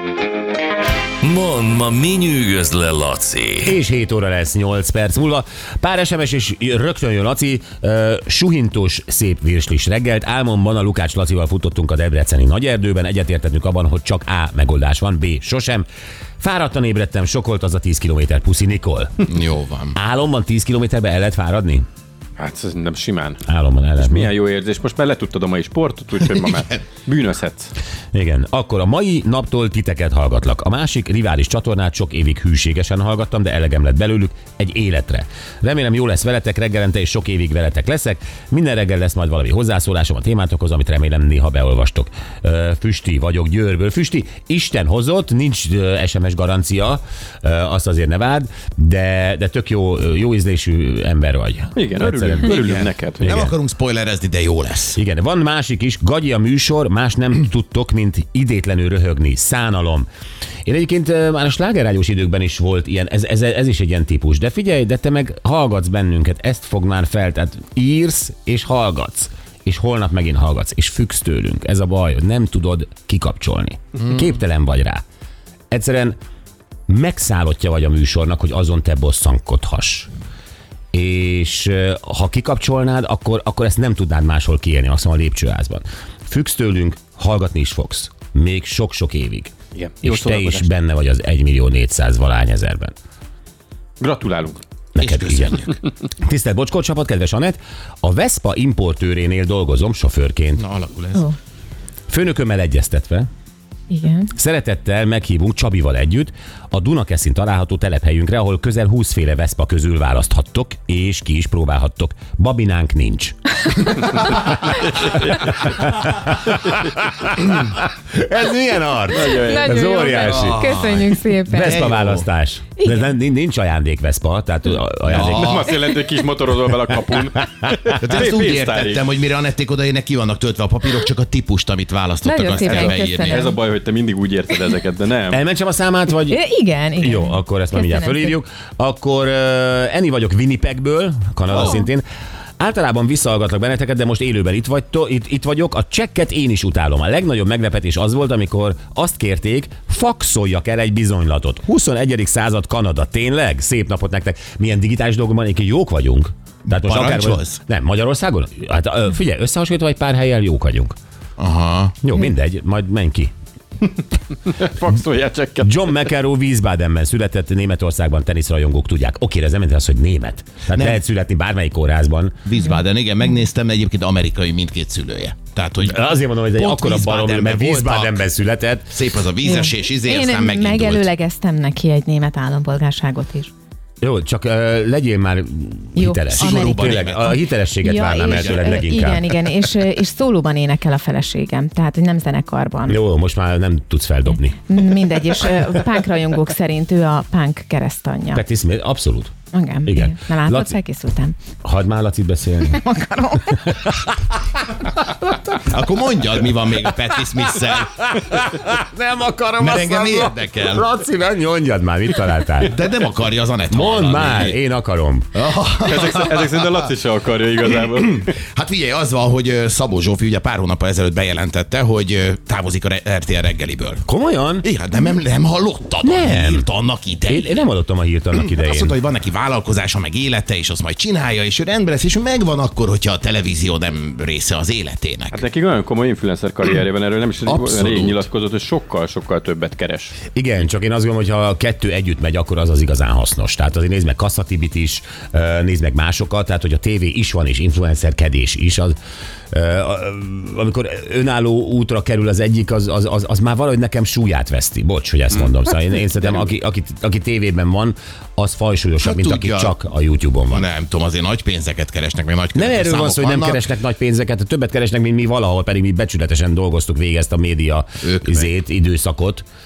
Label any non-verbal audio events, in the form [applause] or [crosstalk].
Mond, ma mi nyűgöz le, Laci? És 7 óra lesz 8 perc múlva. Pár SMS és rögtön jön Laci. Uh, suhintos, szép virslis reggelt. Álmomban a Lukács Lacival futottunk a Debreceni nagyerdőben. Egyetértettünk abban, hogy csak A megoldás van, B sosem. Fáradtan ébredtem, sokolt az a 10 km puszi Nikol. Jó van. Álomban 10 km-be el lehet fáradni? Hát szerintem simán. Álomban el lehet. Milyen jó érzés. Most már letudtad a mai sportot, úgyhogy ma már bűnözhetsz. Igen, akkor a mai naptól titeket hallgatlak. A másik rivális csatornát sok évig hűségesen hallgattam, de elegem lett belőlük egy életre. Remélem jó lesz veletek reggelente, és sok évig veletek leszek. Minden reggel lesz majd valami hozzászólásom a témátokhoz, amit remélem néha beolvastok. Ö, Füsti vagyok Győrből. Füsti, Isten hozott, nincs ö, SMS garancia, ö, azt azért ne várd, de, de tök jó, ö, jó ízlésű ember vagy. Igen, Egyszerűen. örülünk, örülünk neked. hogy- Nem akarunk spoilerezni, de jó lesz. Igen, van másik is, gagyi a műsor, más nem tudtok, mint idétlenül röhögni, szánalom. Én egyébként ö, már a slágerágyós időkben is volt ilyen, ez, ez, ez is egy ilyen típus, de figyelj, de te meg hallgatsz bennünket, ezt fog már fel, tehát írsz és hallgatsz és holnap megint hallgatsz, és függsz tőlünk. Ez a baj, hogy nem tudod kikapcsolni. Képtelen vagy rá. Egyszerűen megszállottja vagy a műsornak, hogy azon te bosszankodhass és ö, ha kikapcsolnád, akkor, akkor ezt nem tudnád máshol kiélni, azt mondom a lépcsőházban. Függsz tőlünk, hallgatni is fogsz. Még sok-sok évig. Igen. Jó és te is szórakozás. benne vagy az 1 millió 400 valány ezerben. Gratulálunk. Neked igen. Tisztelt Bocskó csapat, kedves Anett, a Vespa importőrénél dolgozom sofőrként. Na, alakul ez. Ó, Főnökömmel egyeztetve, igen. Szeretettel meghívunk Csabival együtt a Dunakeszin található telephelyünkre, ahol közel 20 féle Veszpa közül választhattok, és ki is próbálhattok. Babinánk nincs. Ez milyen art? Nagyon Ez jó, óriási. Zoli. Köszönjük szépen. Veszpa jó. választás. De ez nem, nincs ajándék Veszpa, tehát a- ajándék. Nem azt jelenti, hogy kis motorozol vele a kapun. De ezt Pé- úgy pénztárig. értettem, hogy mire Anették odaérnek, ki vannak töltve a papírok, csak a típust, amit választottak, Nagyon azt kell szépen beírni. köszönöm. Ez a baj, hogy te mindig úgy érted ezeket, de nem. Elmentsem a számát, vagy... É, Igen, igen. Jó, akkor ezt már mindjárt Köszönöm fölírjuk. Akkor uh, Eni vagyok Winnipegből, Kanada oh. szintén. Általában visszahallgatlak benneteket, de most élőben itt, vagy, to, itt, itt vagyok. A csekket én is utálom. A legnagyobb meglepetés az volt, amikor azt kérték, faxoljak el egy bizonylatot. 21. század Kanada, tényleg? Szép napot nektek. Milyen digitális dolgokban egyébként jók vagyunk. Tehát Parancsolsz? nem, Magyarországon? Hát ö, figyelj, összehasonlítva egy pár helyen jók vagyunk. Aha. Jó, mindegy, majd menj ki. Faxolja csekket. John McEnroe Wiesbadenben született Németországban teniszrajongók tudják. Oké, de ez nem jelenti azt, hogy német. Tehát nem. lehet születni bármelyik kórházban. Wiesbaden, igen, megnéztem, egyébként amerikai mindkét szülője. Tehát, hogy Azért mondom, hogy egy Pont akkora barom, mert Wiesbadenben Wiesbadenben voltak. született. szép az a vízesés, izé, Én aztán megindult. megelőlegeztem neki egy német állampolgárságot is. Jó, csak uh, legyél már Jó, hiteles. Szigorúban Tényleg, német. a hitelességet ja, várnám el és, tőled ö, leginkább. Igen, igen, és, ö, és szólóban énekel a feleségem, tehát hogy nem zenekarban. Jó. Jó, most már nem tudsz feldobni. Mindegy, és ö, punk rajongók szerint ő a punk keresztanyja. Peti Smith, abszolút. Igen, igen. igen. Na Laci- látod, Laci... felkészültem. Hadd már Lacit [laughs] beszélni. Akkor mondjad, mi van még a Patti smith nem akarom Mert azt engem mondom. érdekel. Laci, ne nyomjad már, mit találtál? De nem akarja az Anett Mondd hallani. már, én akarom. Ezek, ezek szerint a Laci se akarja igazából. Hát figyelj, az van, hogy ö, Szabó Zsófi ugye pár hónappal ezelőtt bejelentette, hogy ö, távozik a re- RTL reggeliből. Komolyan? Igen, de hát nem, nem hallottad? Nem. Írt annak Én, idején. én nem adottam a hírt annak idején. Azt mondta, hogy van neki vállalkozása, meg élete, és azt majd csinálja, és ő rendben lesz, és ő megvan akkor, hogyha a televízió nem része az életének. Hát nekik olyan komoly influencer karrierje van, erről nem is Abszolút. rég nyilatkozott, hogy sokkal-sokkal többet keres. Igen, csak én azt gondolom, hogy ha a kettő együtt megy, akkor az az igazán hasznos. Tehát azért nézd meg Kasszatibit is, ö, nézd meg másokat, tehát hogy a tévé is van, és influencerkedés is. Az, ö, ö, amikor önálló útra kerül az egyik, az, az, az, az már valahogy nekem súlyát veszti. Bocs, hogy ezt mondom. Szóval én, én szerintem, aki, aki, aki tévében van, az fajsúlyosabb, Hát mint tudja. aki csak a YouTube-on van. Nem tudom, azért nagy pénzeket keresnek, meg nagy Nem követő erről van számok szó, hogy nem vannak. keresnek nagy pénzeket, többet keresnek, mint mi valahol, pedig mi becsületesen dolgoztuk végig ezt a média Ők meg. izét, időszakot.